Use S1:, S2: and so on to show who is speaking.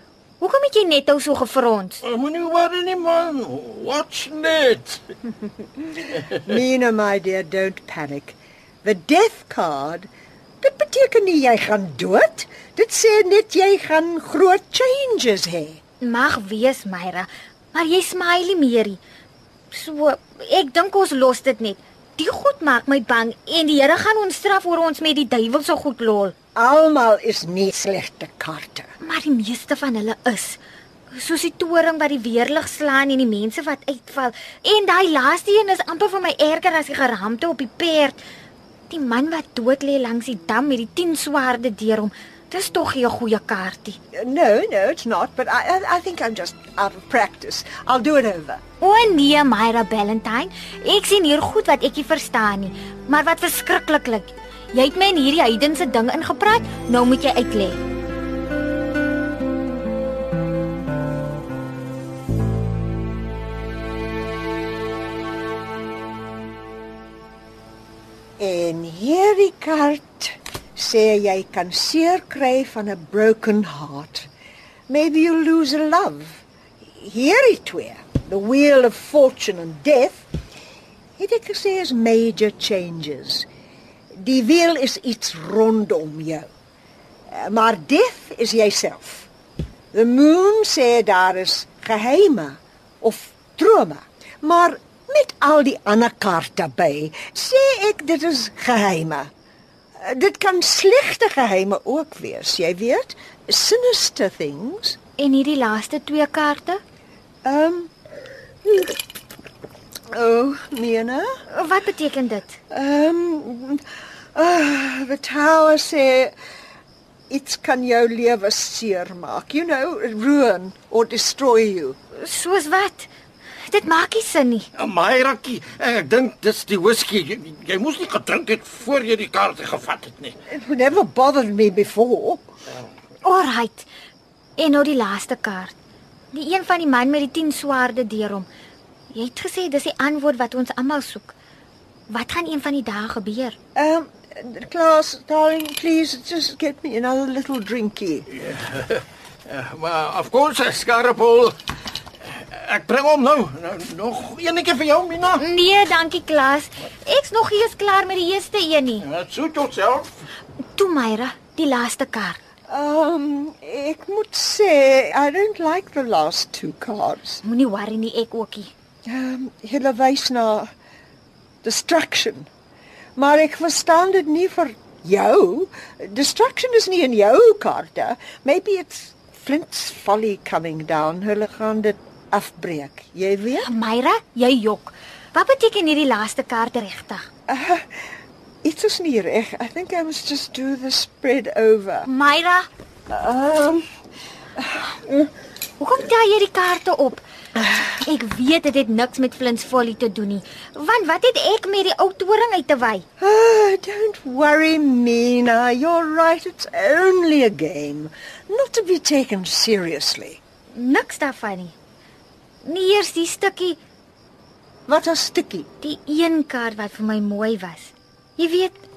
S1: Hoekom het jy net ou so gefrons?
S2: moenie worry nie man. Watch net.
S3: Mina, my dear, don't panic. The death card, dit beteken nie jy gaan dood. Dit sê net jy gaan groot changes hê.
S1: Mag wees, Myra, maar jy smile meer. So, ek dink ons los dit net. Die goed maak my bang en die Here gaan ons straf oor ons met die duiwel so goed lol.
S3: Almal is nie slegte kaarte.
S1: Maar die meeste van hulle is soos die toring wat die weerlig slaan en die mense wat uitval. En daai laaste een is amper vir my erger as die geraamte op die perd. Die man wat dood lê langs die dam met die 10 swaarde deur hom. Dis tog 'n goeie kaartie.
S3: No, no, it's not, but I I, I think I'm just out of practice. I'll do it over.
S1: O nee, Myra Valentine, ek sien hier goed wat ek nie verstaan nie, maar wat verskriklik. Jy het my in hierdie heidense ding ingepraat, nou moet jy uitlê.
S3: En hierdie kaart sê jy kan seer kry van 'n broken heart. Maybe you lose a love. Hierdie twee, the wheel of fortune and death, het ek gesê is major changes. Die wiel is iets rondom jou. Eh, Maar death is jouself. The moon sê daar is geheime of drome. Maar met al die ander kaarte by, sê ek dit is geheime. Eh, Dit kan slegte geheime ook wees, jy weet, sinister things.
S1: En hierdie laaste twee kaarte?
S3: Um Oh, Mina.
S1: Wat beteken dit?
S3: Um uh, the tower sê iets kan jou lewe seermaak. You know, ruin or destroy you.
S1: Soos wat? Dit maak nie sin nie.
S2: Myrakie, ek dink dis die whisky. Jy, jy moes nie gedrink het voor jy die kaarte gevat het nie.
S3: It never bothered me before.
S1: Alright. En nou die laaste kaart. Die een van die man met die 10 swaarde deur hom. Jy het gesê dis die antwoord wat ons almal soek. Wat gaan een van die dae gebeur?
S3: Um Klaas, darling, please just get me another little drinky.
S2: Uh, maar of course, Skarpel. Ek bring hom nou. nou nog eenetjie vir jou, Mina.
S1: Nee, dankie Klaas. Ek's nog nie eens klaar met die eerste een nie.
S2: Dit soet jouself.
S1: Toe Myra, die laaste kaart.
S3: Um ek moet sê I don't like the last two cards.
S1: Moenie worry nie, ek ookie.
S3: Um hulle wys na destruction. Maar ek verstaan dit nie vir Jou? Destruction is nie in jou kaarte. Maybe it's Flint's folly coming down. Hulle gaan dit afbreek. Jy weet?
S1: Myra, jy jok. Wat beteken hierdie laaste kaart regtig?
S3: Iets is nie reg. I think I must just do the spread over.
S1: Myra,
S3: Um,
S1: hoekom tel jy die kaarte op? Ek weet dit het niks met Flint's Folly te doen nie. Want wat het ek met die ou toring uit te wy?
S3: ah, don't worry, Mina. You're right. It's only a game, not to be taken seriously.
S1: Niks daarvan nie. Nie eers die stukkie,
S3: Wat 'n stukkie.
S1: die een kaart wat vir my mooi was. Jy weet,